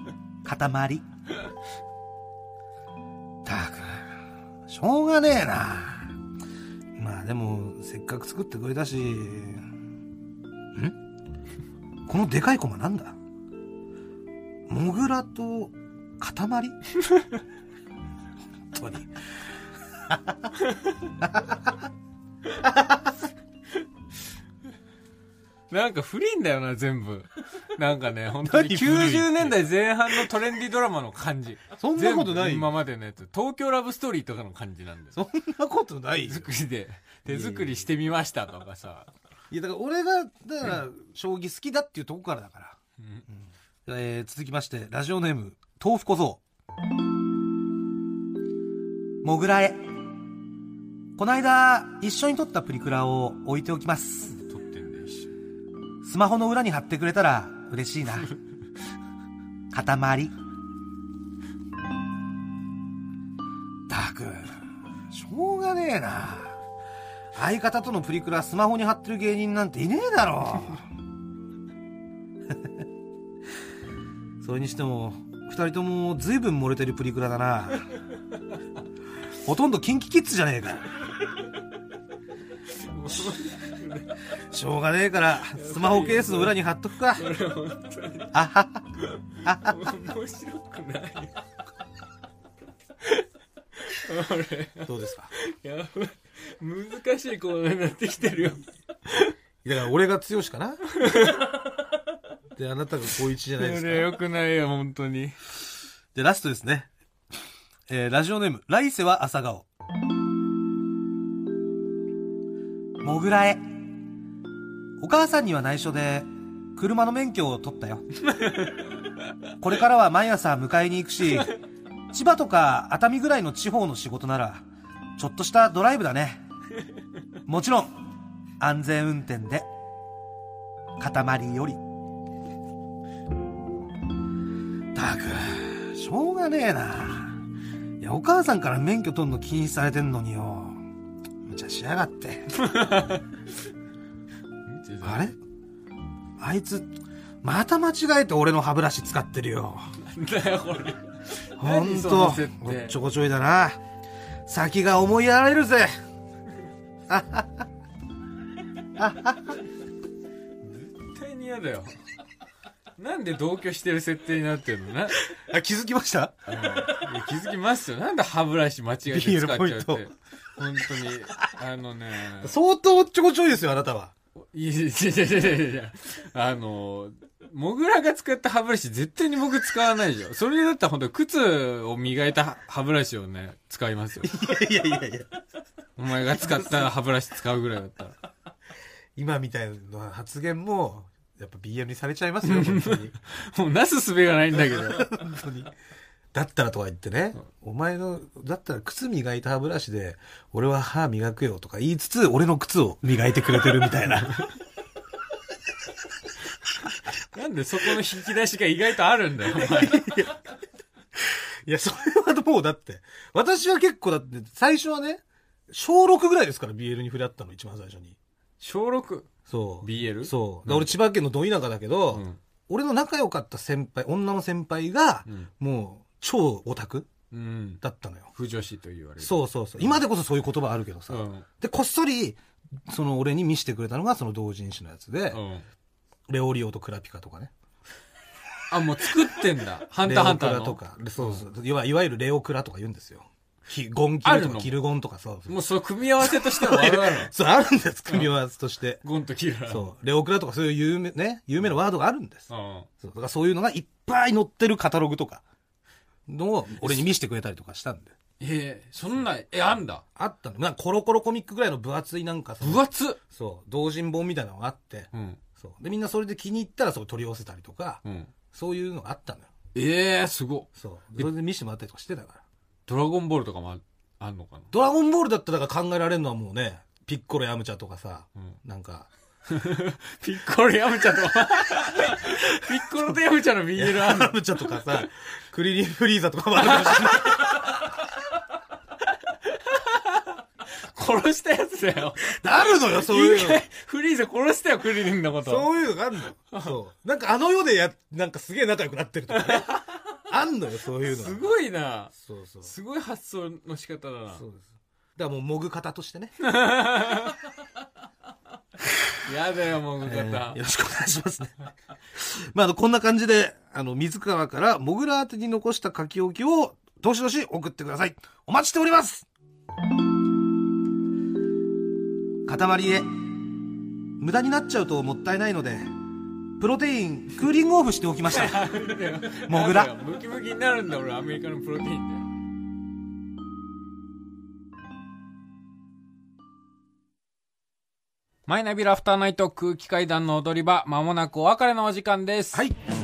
塊たくしょうがねえなまあでもせっかく作ってくれたしんこのでかい駒なんだモグラと塊 本当になんか古いんだよな、全 部。なんかね、本当に何古いって90年代前半のトレンディドラマの感じ。そんなことない全部今までのやつ。東京ラブストーリーとかの感じなんだよ。そんなことない手作りで、手作りしてみましたとかさ。いやだから俺がだから将棋好きだっていうとこからだから、うんえー続きましてラジオネーム豆腐小僧もぐらへこないだ一緒に撮ったプリクラを置いておきます撮ってんだよ、一緒にスマホの裏に貼ってくれたら嬉しいな塊たくしょうがねえな相方とのプリクラスマホに貼ってる芸人なんていねえだろそれにしても二人とも随分漏れてるプリクラだなほとんどキンキキッズじゃねえかしょうがねえからスマホケースの裏に貼っとくかあはは面白くない。 どうですかやばい。難しいコーナーになってきてるよ。だから俺が強しかなで、あなたが高一じゃそないですかれ。良くないよ、本当に。で、ラストですね。えーラジオネーム、来世は朝顔。もぐらへ。お母さんには内緒で、車の免許を取った よ。これからは毎朝迎えに行くし、千葉とか熱海ぐらいの地方の仕事なら、ちょっとしたドライブだね。もちろん、安全運転で。塊より。たく。しょうがねえないやお母さんから免許取るの禁止されてんのによ無茶しやがってあれあいつまた間違えて俺の歯ブラシ使ってるよなんだよ、これ。ほん何そのと設定おっちょこちょいだな先が思いやられるぜ絶対に嫌だよ。 なんで同居してる設定になってるのな、あ気づきましたうんいや気づきますよ。なんで歯ブラシ間違えて使っちゃうっビールてポイン。本当に、あのね。相当おっちょこちょいですよあなたはいやいや いやいやいやいやあの、モグラが使った歯ブラシ絶対に僕使わないでしょ。それだったら本当靴を磨いた歯ブラシをね、使いますよ。いやいやいやお前が使った歯ブラシ使うぐらいだったら。今みたいな発言もやっぱ BM にされちゃいますよ本当にもうなすすべがないんだけど。本当に。だったらとか言ってね、お前の、だったら靴磨いた歯ブラシで、俺は歯磨くよとか言いつつ、俺の靴を磨いてくれてるみたいな。なんでそこの引き出しが意外とあるんだよ、お前。いや、それはもうだって、私は結構だって、最初はね、小6ぐらいですから、BL に触れ合ったの、一番最初に。小 6?BL? そう。 BL そう。うだん俺千葉県のど田舎だけど、うん俺の仲良かった先輩、女の先輩が、うんもう、超オタクうん。だったのよ。不女子と言われる。そうそうそう。今でこそそういう言葉あるけどさ。うん。で、こっそり、その俺に見せてくれたのがその同人誌のやつで、うん。レオリオとクラピカとかね。あ、もう作ってん だ。ハンターハンターレオの。クラとか。そうそう。いわいわゆるレオクラとか言うんですよ。キゴンキあルるとのかキルゴンとかそうそう。もうその組み合わせとしては悪いの。 そう、あるんです、組み合わせとして。ゴンとキララ。そう。レオクラとかそういう有名、ね、有名なワードがあるんです。う。ん。そうだからそういうのがいっぱい載ってるカタログとかのを俺に見せてくれたりとかしたんで。ええそんな、え、あんだ。あったの。なんかコロコロコミックぐらいの分厚いなんかさ、分厚っそう、同人本みたいなのがあって、うん。そうでみんなそれで気に入ったらそこ取り寄せたりとか、うん。そういうのがあったのよええー、すごっ。そうそれで見せてもらったりとかしてたからドラゴンボールとかもああんのかなドラゴンボールだったらだから考えられるのはもうねピッコロやムチャとかさ、うんなんか ピッコロヤムチャと。 ピッコロとヤムチャの BL あんのヤムチャとかさクリリンフリーザとかもあるかもしれない 殺したやつだよ。なるのよそういう一の回フリーザ殺したよ、クリリンのこと。そういうのがあんのよそうなんかあの世でやなんかすげえ仲良くなってるとかねあんのよそういうのがすごいな。そうそうすごい発想の仕方だなそ。うですだからもうもぐ方としてね、やだよ、もう、方。えーよろしくお願いしますね まああのこんな感じであの水川からもぐら宛てに残した書き置きをどしどし送ってくださいお待ちしております塊へ無駄になっちゃうともったいないのでプロテインクーリングオフしておきました もなんだよぐらムキムキになるんだ、俺、アメリカのプロテインで。マイナビラフターナイト空気階段の踊り場、まもなくお別れのお時間です。はい